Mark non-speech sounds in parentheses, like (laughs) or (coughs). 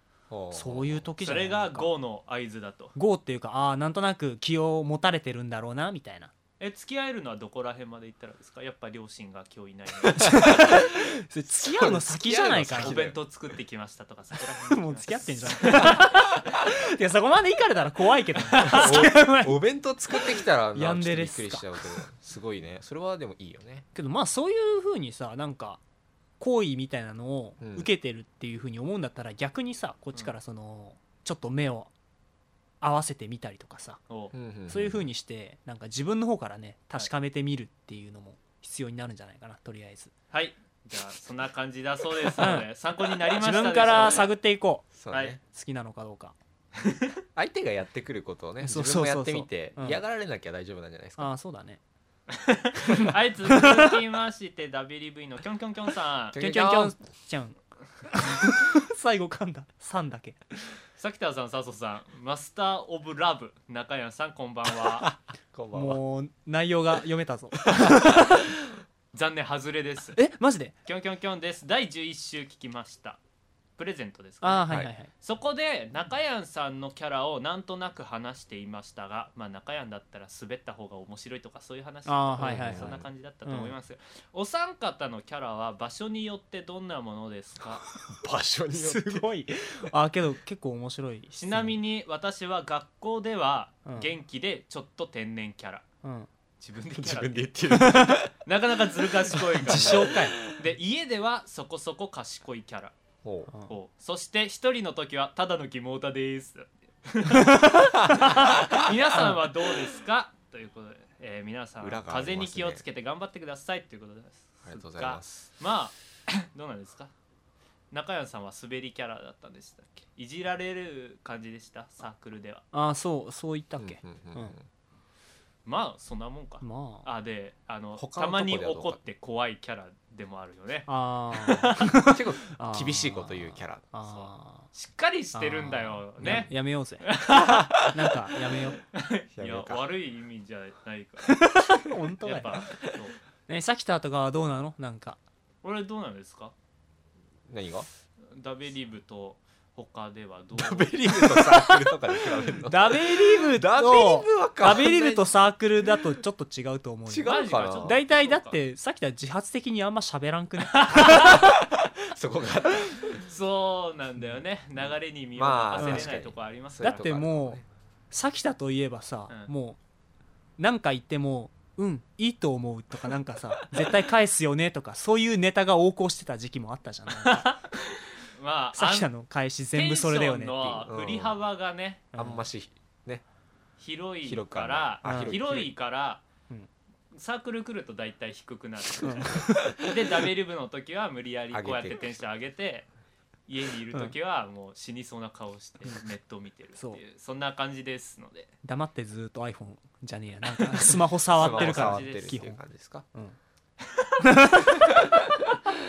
そういう時じそゃないれがなんか GO の合図だとゴーっていうかああなんとなく気を持たれてるんだろうなみた (laughs) いなえ付き合えるのはどこら辺まで行ったらですかやっぱ両親が今日いないの (laughs) それ付き合うの先じゃないか付き合うおの先なだよ弁当作ってきましたとかそこら辺 (laughs) もう付き合ってんじゃんいやそこまでいかれたら怖いけ (laughs) どね付き合う前おお弁当作ってきたらなやんでちょれっっとびっくりすかしちゃうけどすごいねそれはでもいいよねけどまあそういうふうにさなんか好意みたいなのをうん受けてるっていうふうに思うんだったら逆にさこっちからそのちょっと目を合わせてみたりとかさおうそういうふうににしてなんか自分の方からね確かめてみるっていうのも必要になるんじゃないかなとりあえずはいじゃあそんな感じだそうですので参考になりました自でしょう分から探っていこうそうね、はい好きなのかどうか相手がやってくることをね自そう分そうそうもやってみてそうそううん嫌がられなきゃ大丈夫なんじゃないですかああそうだねはい続きまして WV のキョンキョンキョンさんキキョョンンキキョョンンキキョョンンちゃん (laughs) 最後噛んだ3だけさきたさん佐藤さんマスター・オブ・ラブ中谷さんこんばん (laughs) はこんばんはもう内容が読 (laughs) めたぞ残念外れですえマジでキョンキョンキョンです第11週聞きましたプレゼントですかね、ああはいはいはい、そこで中谷さんのキャラをなんとなく話していましたが、まあ、中谷だったら滑った方が面白いとかそういう話とあかーはいはいはいそんな感じだったと思います、お三方のキャラは場所によってどんなものです (laughs) か場所によってすごいあけど結構面白いちなみに、に私は学校ではうん元気でちょっと天然キャラ、うん、自分でキ自ャラ分で言ってるなかなかずる賢いから自称かいで家ではそこそこ賢いキャラほうんおそして一人の時はただのキモータ (laughs) です。皆さんはどうですかということで、えー皆さん、裏があります風ねに気をつけて頑張ってくださいということです。ありがとうございますが。まあ (coughs) どうなんですか中山さんは滑りキャラだったんでしたっけいじられる感じでしたサークルでは。ああそうそう言ったっけ、うんうんうんうんまあそんなもんか。まああであのた他のとこまにではどう怒かって怖いキャラでもあるよね。あ結構あ厳しいこと言うキャラあしっかりしてるんだよーね。ややめようぜなんかやめよういや悪い意味じゃないか本当ら。だやっよ、ぱそうね、さきたとかはどうなのなんか俺どうなんですか何がダベリブと他ではどうダベリブとサークルとかで比べるのダベリブとダベリブはかダベリブとサークルだとちょっと違うと思うよ違うマジ違うかなちょと大体だってさきた自発的にあんま喋らんくねそこがそうなんだよね流れに身をまあ任せれな確かいにとこありますそういかうらとだっこてもうあるさきたといえばさ、うんもうなんか言っても「うんいいと思う」とかなんかさ (laughs) 「絶対返すよね」とかそういうネタが横行してた時期もあったじゃんなん (laughs) かまあさきたあんの返し全部それだよねっていテンうションの振り幅がねからねあんまし広い広くかはらないあうん広いからうんサークル来ると大体低くなうるん (laughs) でダベリブの時は無理やりこうやって上げてテンション上げて家にいる時はもう死にそうな顔してネットを見てるってそういうそんな感じですので黙ってずーっと iPhone じゃねえやなんかスマホ触ってるから触ってるっていう感じですかうんメ